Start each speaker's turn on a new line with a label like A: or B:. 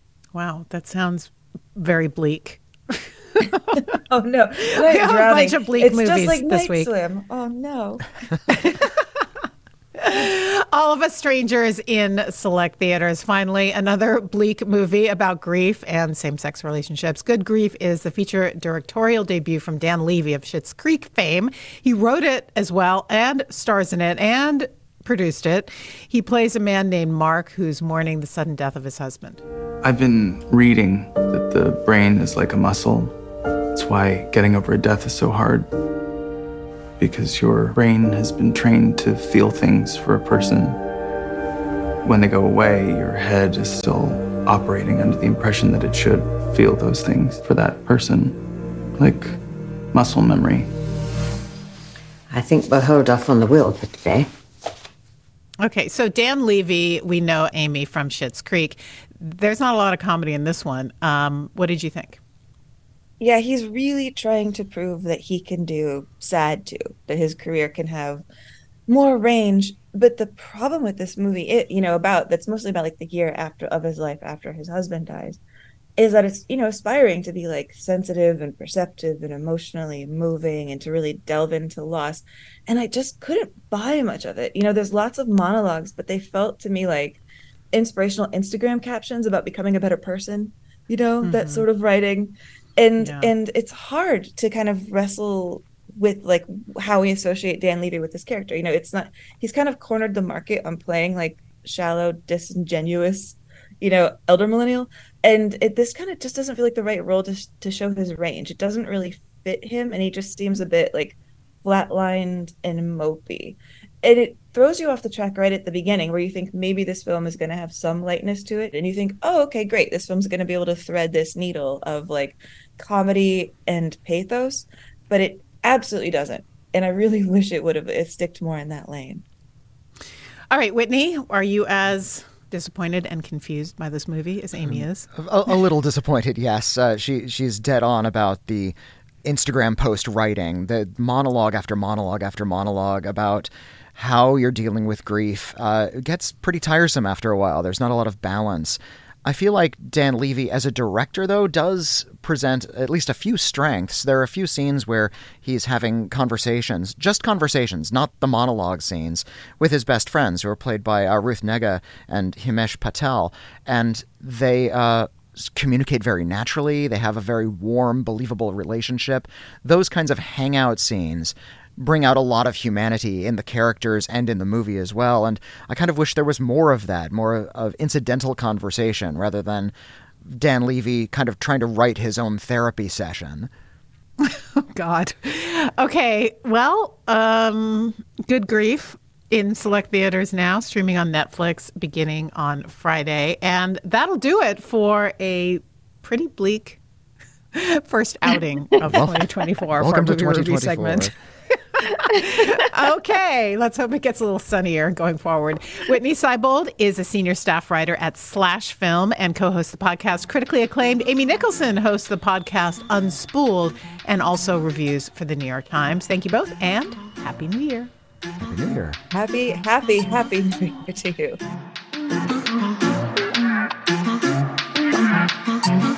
A: Wow, that sounds very bleak.
B: oh no,
A: we have a bunch of bleak
B: it's
A: movies
B: just like
A: this
B: Night
A: week.
B: Swim. Oh no.
A: All of Us Strangers in select theaters. Finally, another bleak movie about grief and same sex relationships. Good Grief is the feature directorial debut from Dan Levy of Schitt's Creek fame. He wrote it as well and stars in it and produced it. He plays a man named Mark who's mourning the sudden death of his husband.
C: I've been reading that the brain is like a muscle. That's why getting over a death is so hard because your brain has been trained to feel things for a person. When they go away, your head is still operating under the impression that it should feel those things for that person, like muscle memory.
D: I think we'll hold off on the will for today.
A: Okay, so Dan Levy, we know Amy from Schitt's Creek. There's not a lot of comedy in this one. Um, what did you think?
B: Yeah, he's really trying to prove that he can do sad too, that his career can have more range. But the problem with this movie, it you know, about that's mostly about like the year after of his life after his husband dies, is that it's you know aspiring to be like sensitive and perceptive and emotionally moving and to really delve into loss and i just couldn't buy much of it you know there's lots of monologues but they felt to me like inspirational instagram captions about becoming a better person you know mm-hmm. that sort of writing and yeah. and it's hard to kind of wrestle with like how we associate dan levy with this character. You know it's not he's kind of cornered the market on playing like shallow disingenuous you know elder millennial. And it, this kind of just doesn't feel like the right role to, to show his range. It doesn't really fit him and he just seems a bit like flatlined and mopey and it throws you off the track right at the beginning where you think maybe this film is going to have some lightness to it and you think oh okay great this film's going to be able to thread this needle of like comedy and pathos but it absolutely doesn't and i really wish it would have it sticked more in that lane
A: all right witney are you as disappointed and confused by this movie as Amy mm. is?
E: A, a little disappointed, yes. Uh, she she's dead on about the Instagram post writing, the monologue after monologue after monologue about how you're dealing with grief. Uh, gets pretty tiresome after a while. There's not a lot of balance. I feel like Dan Levy, as a director, though, does present at least a few strengths. There are a few scenes where he's having conversations, just conversations, not the monologue scenes, with his best friends, who are played by uh, Ruth Negga and Himesh Patel. And they. Uh, communicate very naturally. They have a very warm, believable relationship. Those kinds of hangout scenes bring out a lot of humanity in the characters and in the movie as well. And I kind of wish there was more of that, more of incidental conversation rather than Dan Levy kind of trying to write his own therapy session.
A: Oh God. Okay. Well, um, good grief in select theaters now, streaming on Netflix beginning on Friday, and that'll do it for a pretty bleak first outing of 2024
E: Welcome
A: for
E: our movie review
A: segment. okay, let's hope it gets a little sunnier going forward. Witney Seibold is a senior staff writer at Slash Film and co hosts the podcast Critically Acclaimed. Amy Nicholson hosts the podcast Unspooled and also reviews for the New York Times. Thank you both and Happy New Year.
E: Happy New Year.
B: Happy, happy, happy New Year to you.